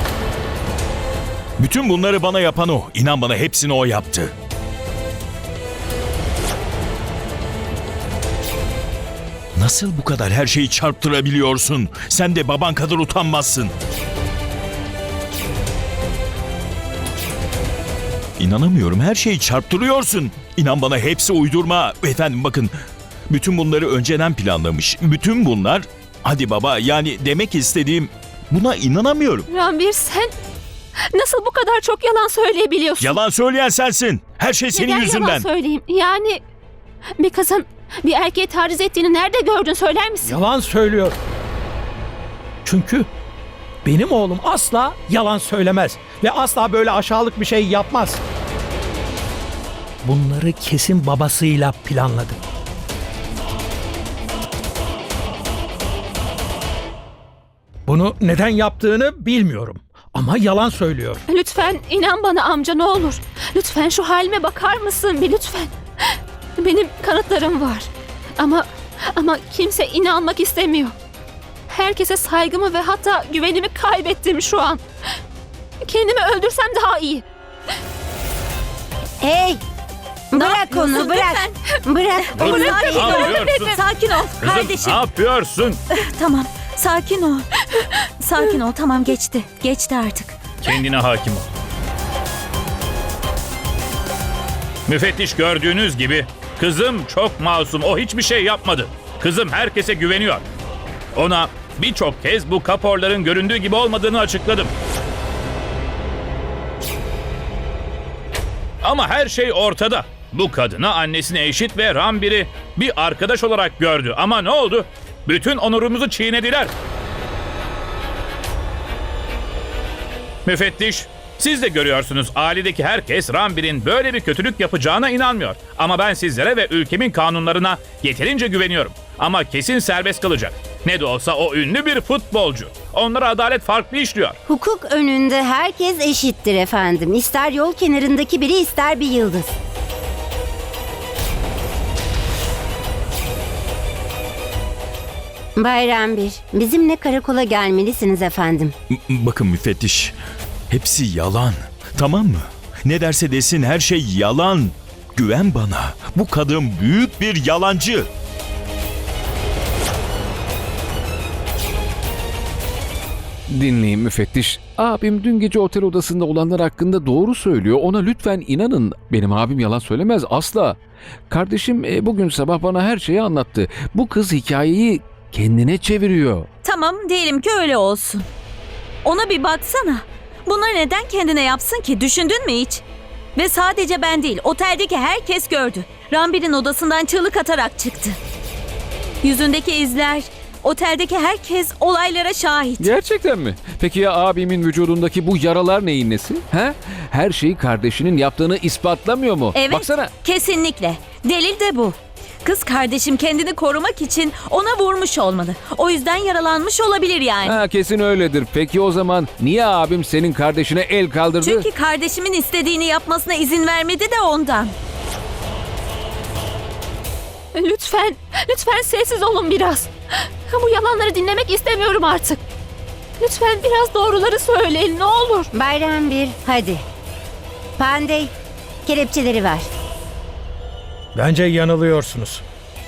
Bütün bunları bana yapan o. İnan bana hepsini o yaptı. Nasıl bu kadar her şeyi çarptırabiliyorsun? Sen de baban kadar utanmazsın. İnanamıyorum her şeyi çarptırıyorsun. İnan bana hepsi uydurma. Efendim bakın bütün bunları önceden planlamış. Bütün bunlar hadi baba yani demek istediğim buna inanamıyorum. Rambir sen nasıl bu kadar çok yalan söyleyebiliyorsun? Yalan söyleyen sensin. Her şey senin Neden yüzünden. yalan söyleyeyim? Yani bir kızın bir erkeği taciz ettiğini nerede gördün söyler misin? Yalan söylüyor. Çünkü benim oğlum asla yalan söylemez ve asla böyle aşağılık bir şey yapmaz. Bunları kesin babasıyla planladı. Bunu neden yaptığını bilmiyorum. Ama yalan söylüyor. Lütfen inan bana amca ne olur. Lütfen şu halime bakar mısın bir lütfen. Benim kanıtlarım var. Ama ama kimse inanmak istemiyor. Herkese saygımı ve hatta güvenimi kaybettim şu an. Kendimi öldürsem daha iyi. Hey! Bırak yapıyorsun? onu bırak. Bırak. Dur, Bırak. sakin ol. yapıyorsun? Sakin ol. Kızım Kardeşim. ne yapıyorsun? Tamam. Sakin ol. Sakin ol. Tamam geçti. Geçti artık. Kendine hakim ol. Müfettiş gördüğünüz gibi kızım çok masum. O hiçbir şey yapmadı. Kızım herkese güveniyor. Ona birçok kez bu kaporların göründüğü gibi olmadığını açıkladım. Ama her şey ortada. Bu kadına annesine eşit ve Rambir'i bir arkadaş olarak gördü. Ama ne oldu? Bütün onurumuzu çiğnediler. Müfettiş, siz de görüyorsunuz ailedeki herkes Rambir'in böyle bir kötülük yapacağına inanmıyor. Ama ben sizlere ve ülkemin kanunlarına yeterince güveniyorum. Ama kesin serbest kalacak. Ne de olsa o ünlü bir futbolcu. Onlara adalet farklı işliyor. Hukuk önünde herkes eşittir efendim. İster yol kenarındaki biri ister bir yıldız. Bayram bir, bizimle karakola gelmelisiniz efendim. Bakın müfettiş. Hepsi yalan. Tamam mı? Ne derse desin her şey yalan. Güven bana. Bu kadın büyük bir yalancı. Dinleyin müfettiş. Abim dün gece otel odasında olanlar hakkında doğru söylüyor. Ona lütfen inanın. Benim abim yalan söylemez asla. Kardeşim e, bugün sabah bana her şeyi anlattı. Bu kız hikayeyi kendine çeviriyor. Tamam diyelim ki öyle olsun. Ona bir baksana. Bunları neden kendine yapsın ki? Düşündün mü hiç? Ve sadece ben değil, oteldeki herkes gördü. Rambir'in odasından çığlık atarak çıktı. Yüzündeki izler, oteldeki herkes olaylara şahit. Gerçekten mi? Peki ya abimin vücudundaki bu yaralar neyin nesi? He? Her şeyi kardeşinin yaptığını ispatlamıyor mu? Evet, Baksana. kesinlikle. Delil de bu. Kız kardeşim kendini korumak için ona vurmuş olmalı. O yüzden yaralanmış olabilir yani. Ha kesin öyledir. Peki o zaman niye abim senin kardeşine el kaldırdı? Çünkü kardeşimin istediğini yapmasına izin vermedi de ondan. Lütfen, lütfen sessiz olun biraz. Bu yalanları dinlemek istemiyorum artık. Lütfen biraz doğruları söyleyin ne olur. Bayram bir, hadi. Pandey, kelepçeleri ver. Bence yanılıyorsunuz.